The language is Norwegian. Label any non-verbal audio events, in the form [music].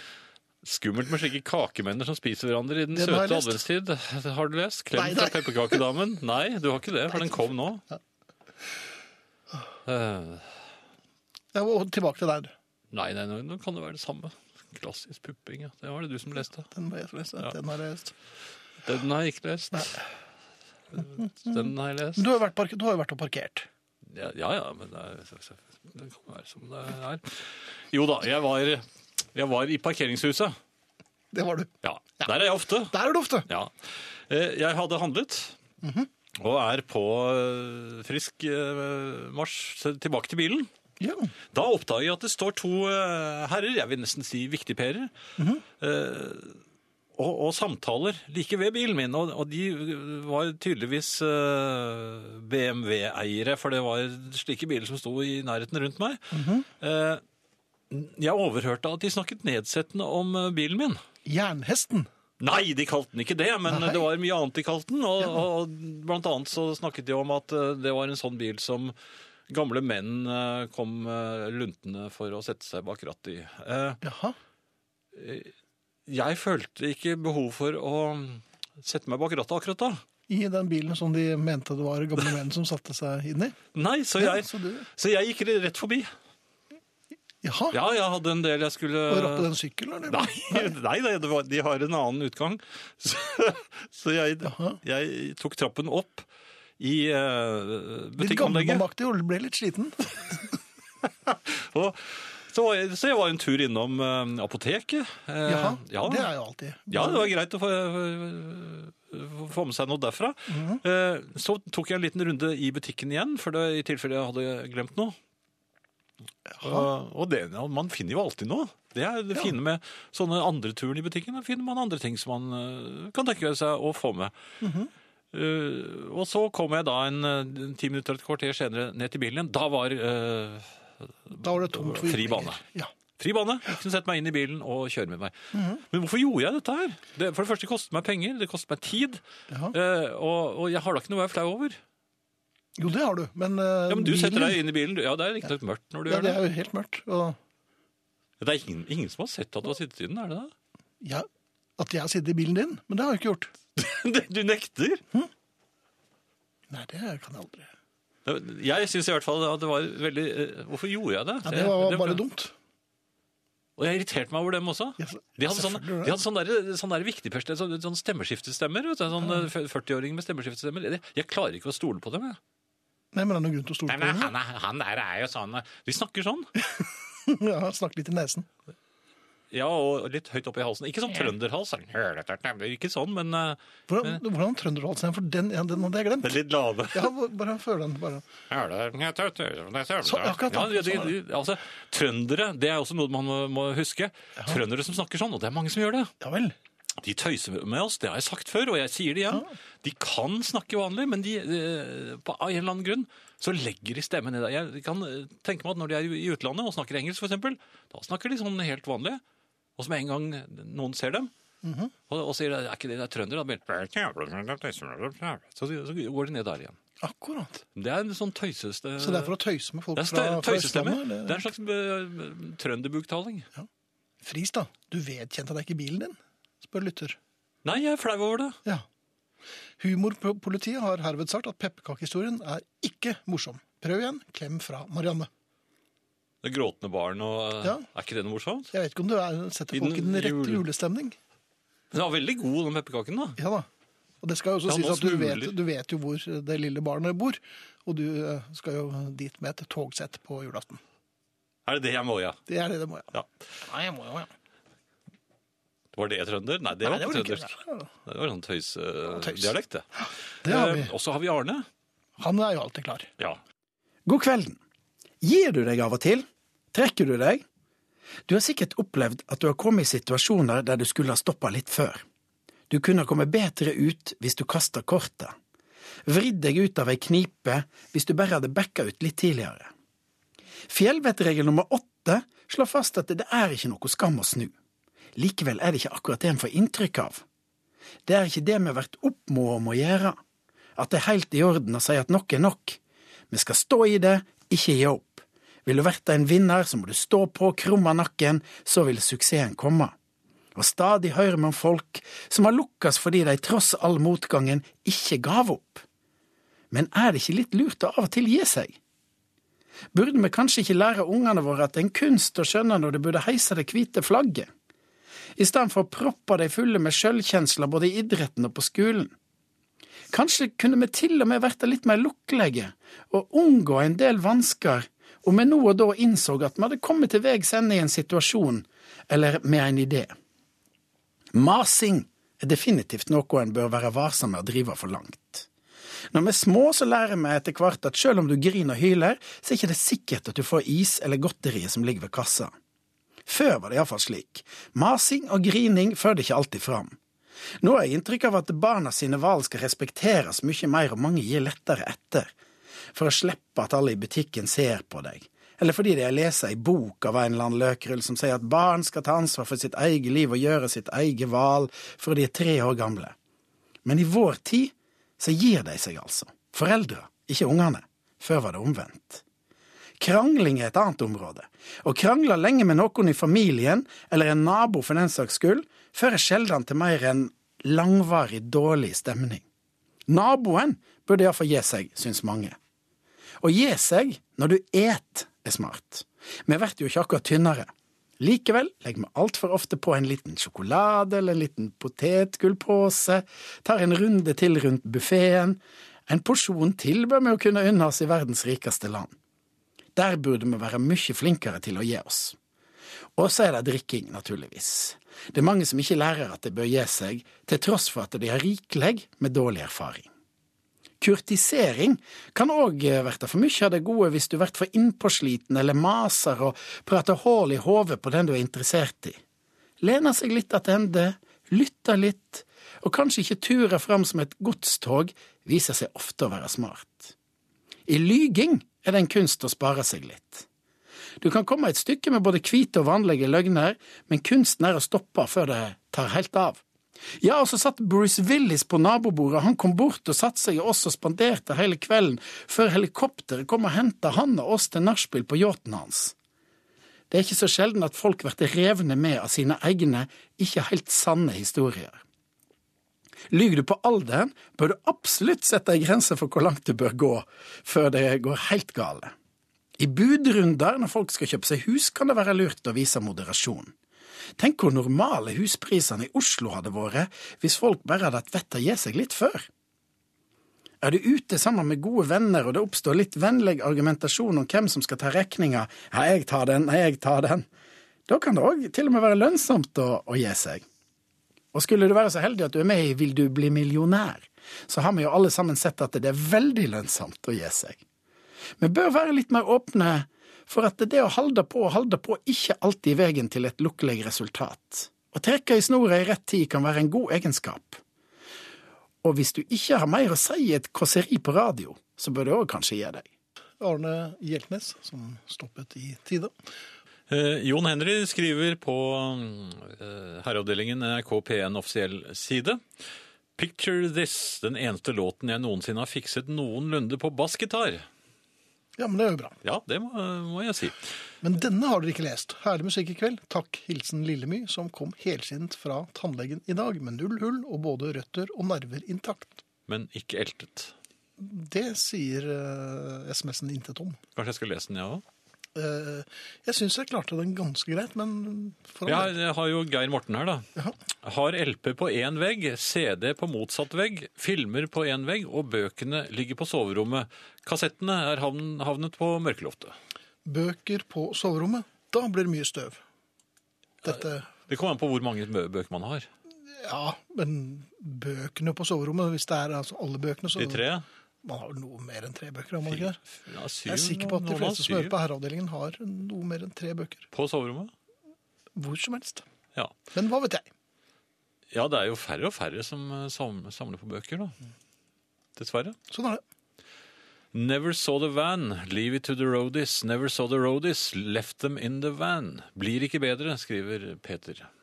Skummelt med slike kakemenner som spiser hverandre i den Den søte har jeg lest. adventstid. Har du lest? Nei, Klem nei. fra pepperkakedamen? Nei, du har ikke det, for den kom nå. Eh, Ja, og tilbake til deg. du. Nei, nei, nei, nå kan det være det samme. Klassisk pupping, ja. Det var det du som leste. Den må jeg få lese. Ja. Den har jeg lest. Den har jeg ikke lest. Den har jeg Men lest. du har jo vært, park- du har jo vært og parkert. Ja, ja, ja, men det, er, det kan være som det er. Jo da, jeg var, jeg var i parkeringshuset. Det var du. Ja, der er jeg ofte. Der er du ofte. Ja. Eh, Jeg hadde handlet, og er på eh, frisk eh, marsj tilbake til bilen. Ja. Da oppdager jeg at det står to eh, herrer, jeg vil nesten si viktigperer, eh, og, og samtaler like ved bilen min. Og, og de eh, var tydeligvis eh, BMW-eiere, for det var slike biler som sto i nærheten rundt meg. Eh, jeg overhørte at de snakket nedsettende om eh, bilen min. Jernhesten. Nei, de kalte den ikke det, men Nei. det var mye annet de kalte den. Og, og blant annet så snakket de om at eh, det var en sånn bil som gamle menn eh, kom eh, luntende for å sette seg bak rattet i. Eh, Jaha. Jeg følte ikke behov for å sette meg bak rattet akkurat da. I den bilen som de mente det var gamle menn som satte seg inn i. Nei, så Ja, jeg, så du- så jeg gikk rett forbi. Jaha. Ja, jeg hadde en del jeg skulle Og rappe den sykkelen, eller? Nei, nei, nei det var, de har en annen utgang. [laughs] Så, så jeg, Jaha. jeg tok trappen opp i eh, Litt butikkanlegget. gammelmannsaktig og ble litt sliten. Og, så, var jeg, så jeg var en tur innom eh, apoteket. Eh, Jaha. ja. Det er jo alltid. ja, det var greit å få, eh, få med seg noe derfra. Mhm. Eh, Så tok jeg en liten runde i butikken igjen, for det, i tilfelle jeg hadde glemt noe. Og- og det, ja, man finner jo alltid noe. Det er det fine med sånne andre turen i butikken. Da finner man andre ting som man eh, kan tenke seg å få med. Mhm. Eh, og så kom jeg da en eh, ti minutter og et kvarter senere ned til bilen igjen. Da var eh, Da var det tomt for Fri ytringer. bane. Ja. Fri bane. Jeg kunne sette meg inn i bilen og kjøre med meg. Mhm. Men hvorfor gjorde jeg dette her? Det, for det første kostet meg penger, det kostet meg tid, Ja. eh, og, og jeg har da ikke noe å være flau over. Jo, det har du, men eh, Ja, men du setter deg inn i bilen. du- Ja, det er riktignok mørkt når du ja, gjør Det det. er jo helt mørkt. Og Det er ingen, ingen som har sett at du har sittet i den, er det det? ja, at jeg har sittet i bilen din, men det har jeg ikke gjort. Det- [laughs] Du nekter? Nei, det kan jeg aldri. Jeg syns i hvert fall at det var veldig eh, Hvorfor gjorde jeg det? Ja, det var bare dumt. Og jeg irriterte meg over dem også. Ja, så- De hadde sånn, selvfølgelig gjorde de det. hadde sånn, der, sånn der viktig pers- sånn, sånn stemmeskiftestemmer. Vet du, sånn eh, 40-åring med stemmeskiftestemmer. Jeg- Jeg klarer ikke å stole på dem. Jeg. Nei, men det er noen grunn til å stole Nei, på men det. han, er- han der er jo sånn De snakker sånn. Ja, Snakk litt i nesen. Ja, og litt høyt opp i halsen. Ikke sånn trønderhals. sånn, Ikke sånn, men eh, Hvordan, hvordan trønderhals er den? For den, ja, den hadde jeg glemt. det er litt lave. Ja, bare føl den. bare. Så akkurat Ja, da. de, de, altså, trøndere det er også noe man må, må huske. Trøndere som snakker sånn, og det er mange som gjør det. Ja vel. De tøyser med oss, det har jeg sagt før, og jeg sier det igjen. De kan snakke vanlig, men de, eh, på, av en eller annen grunn så legger de stemmen i det. Jeg kan eh, tenke meg at når de er i i utlandet og snakker engelsk, for eksempel, da snakker de sånn helt vanlig. Og så med en gang noen ser dem, Mhm. og, og sier er ikke det, det er trønder, da blir det så, de- så går de ned der igjen. Akkurat. Det er en sånn tøyseste Så det er for å tøyse med folk det er fra, ste- fra tøysestemmer. Østlandet? Det er en slags eh, trønderbuktaling. Fris, da. Du vedkjente deg ikke bilen din? Spør lytter. Nei, jeg er flau over det. Ja. Humorpolitiet har herved sagt at pepperkakehistorien er ikke morsom. Prøv igjen. Klem fra Marianne. Det gråtende barn og eh, Ja. Er ikke det noe morsomt? Jeg vet ikke om du er, setter I folk i den den rette jul- julestemning. Den var veldig god, den pepperkaken, da. Ja da. Og det skal jo også Ja, nå sies at du vet, smuler. du vet jo hvor det lille barnet bor, og du eh, skal jo dit med et togsett på julaften. Er det det jeg må, ja? Det er det det må, ja. ja. Nei, jeg må jo, ja. Var det trønder? Nei, det var ikke trøndersk. Det var sånn tøys. tøysdialekt, det. Det har vi. Eh, Og så har vi Arne. Han er jo alltid klar. Ja. God kvelden. Gir du deg av og til? Trekker du deg? Du har sikkert opplevd at du har kommet i situasjoner der du skulle ha stoppa litt før. Du kunne ha kommet bedre ut hvis du kasta kortet. Vridd deg ut av ei knipe hvis du bare hadde backa ut litt tidligere. Fjellvettregel nummer åtte slår fast at det er ikke noe skam å snu. Likevel er det ikke akkurat det en får inntrykk av. Det er ikke det vi blir oppmodet om å gjøre. At det er helt i orden å si at nok er nok. Vi skal stå i det, ikke gi opp. Vil du verte en vinner, så må du stå på, krumme nakken, så vil suksessen komme. Og stadig hører vi om folk som har lukkes fordi de tross all motgangen ikke gav opp. Men er det ikke litt lurt å av og til gi seg? Burde vi kanskje ikke lære ungene våre at det er en kunst å skjønne når du burde heise det hvite flagget? i stedet for å proppe de fulle med sjølkjensler både i idretten og på skolen. Kanskje kunne vi til og med vært litt mer lukkelige og unngå en del vansker om vi nå og da innså at vi hadde kommet til veis ende i en situasjon eller med en idé. Masing er definitivt noe en bør være varsom med å drive for langt. Når vi er små, så lærer vi etter hvert at selv om du griner og hyler, så er ikke det sikkert at du får is eller godteriet som ligger ved kassa. Før var det iallfall slik. Masing og grining førte ikke alltid fram. Nå har jeg inntrykk av at barna sine valg skal respekteres mye mer, og mange gir lettere etter. For å slippe at alle i butikken ser på deg. Eller fordi de har lest ei bok av en eller annen løkrull som sier at barn skal ta ansvar for sitt eget liv og gjøre sitt eget valg fra de er tre år gamle. Men i vår tid så gir de seg altså. Foreldre, ikke ungene. Før var det omvendt. Krangling er et annet område. Å krangle lenge med noen i familien, eller en nabo for den saks skyld, fører sjelden til mer enn langvarig dårlig stemning. Naboen burde iallfall gi seg, syns mange. Å gi seg når du et, er smart. Vi blir jo ikke akkurat tynnere. Likevel legger vi altfor ofte på en liten sjokolade eller en liten potetgullpose, tar en runde til rundt buffeen. En porsjon til bør vi jo kunne unne oss i verdens rikeste land. Der burde vi være mye flinkere til å gi oss. Og så er det drikking, naturligvis. Det er mange som ikke lærer at det bør gi seg, til tross for at de har rikelig med dårlig erfaring. Kurtisering kan òg verte for mye av det gode hvis du vert for innpåsliten eller maser og prater hull i hodet på den du er interessert i. Lene seg litt attende, lytte litt, og kanskje ikke ture fram som et godstog viser seg ofte å være smart. I lyging er det en kunst å spare seg litt. Du kan komme et stykke med både hvite og vanlige løgner, men kunsten er å stoppe før det tar helt av. Ja, og så satt Bruce Willis på nabobordet, han kom bort og satte seg i oss og spanderte hele kvelden, før helikopteret kom og henta han og oss til nachspiel på yachten hans. Det er ikke så sjelden at folk blir revne med av sine egne, ikke helt sanne historier. Lyver du på alderen, bør du absolutt sette ei grense for hvor langt du bør gå, før det går helt gale. I budrunder når folk skal kjøpe seg hus, kan det være lurt å vise moderasjon. Tenk hvor normale husprisene i Oslo hadde vært hvis folk bare hadde hatt vett til å gi seg litt før. Er du ute sammen med gode venner og det oppstår litt vennlig argumentasjon om hvem som skal ta regninga, ja, jeg tar den, ja, jeg tar den, da kan det òg til og med være lønnsomt å, å gi seg. Og skulle du være så heldig at du er med i Vil du bli millionær, så har vi jo alle sammen sett at det er veldig lønnsomt å gi seg. Vi bør være litt mer åpne for at det å halde på og halde på ikke alltid er veien til et lukkelig resultat. Å trekke i snora i rett tid kan være en god egenskap. Og hvis du ikke har mer å si i et kåseri på radio, så bør du òg kanskje gi deg. Arne Hjeltnes, som stoppet i tide. Eh, Jon Henry skriver på eh, herreavdelingen NRK P1 offisiell side. Picture This, den eneste låten jeg noensinne har fikset noenlunde på bassgitar. Ja, men det er jo bra. Ja, det må, må jeg si. Men denne har dere ikke lest. Herlig musikk i kveld. Takk hilsen Lillemy, som kom helsint fra tannlegen i dag med null hull og både røtter og nerver intakt. Men ikke eltet. Det sier eh, SMS-en intet om. Kanskje jeg skal lese den, jeg òg? Eh, jeg syns jeg klarte den ganske greit, men for Ja, all del. jeg har jo Geir Morten her, da. Jaha. Har LP på én vegg, CD på motsatt vegg, filmer på én vegg, og bøkene ligger på soverommet. Kassettene er havn- havnet på mørkeloftet. Bøker på soverommet. Da blir det mye støv. Dette Det kommer an på hvor mange bø- bøker man har. Ja, men bøkene på soverommet, hvis det er altså alle bøkene, så De tre? Man har vel noe mer enn tre bøker, har man ikke det? Ja, syv, Jeg er sikker på at de noen har fleste som hører syv. på herreavdelingen, har noe mer enn tre bøker. På soverommet? Hvor som helst. Ja. Men hva vet jeg? ja, det er jo færre og færre som eh, sam- samler på bøker, da. Dessverre. Sånn er det. Never saw the van, leave it to the roadies. Never saw the roadies, left them in the van. Blir ikke bedre, skriver Peter.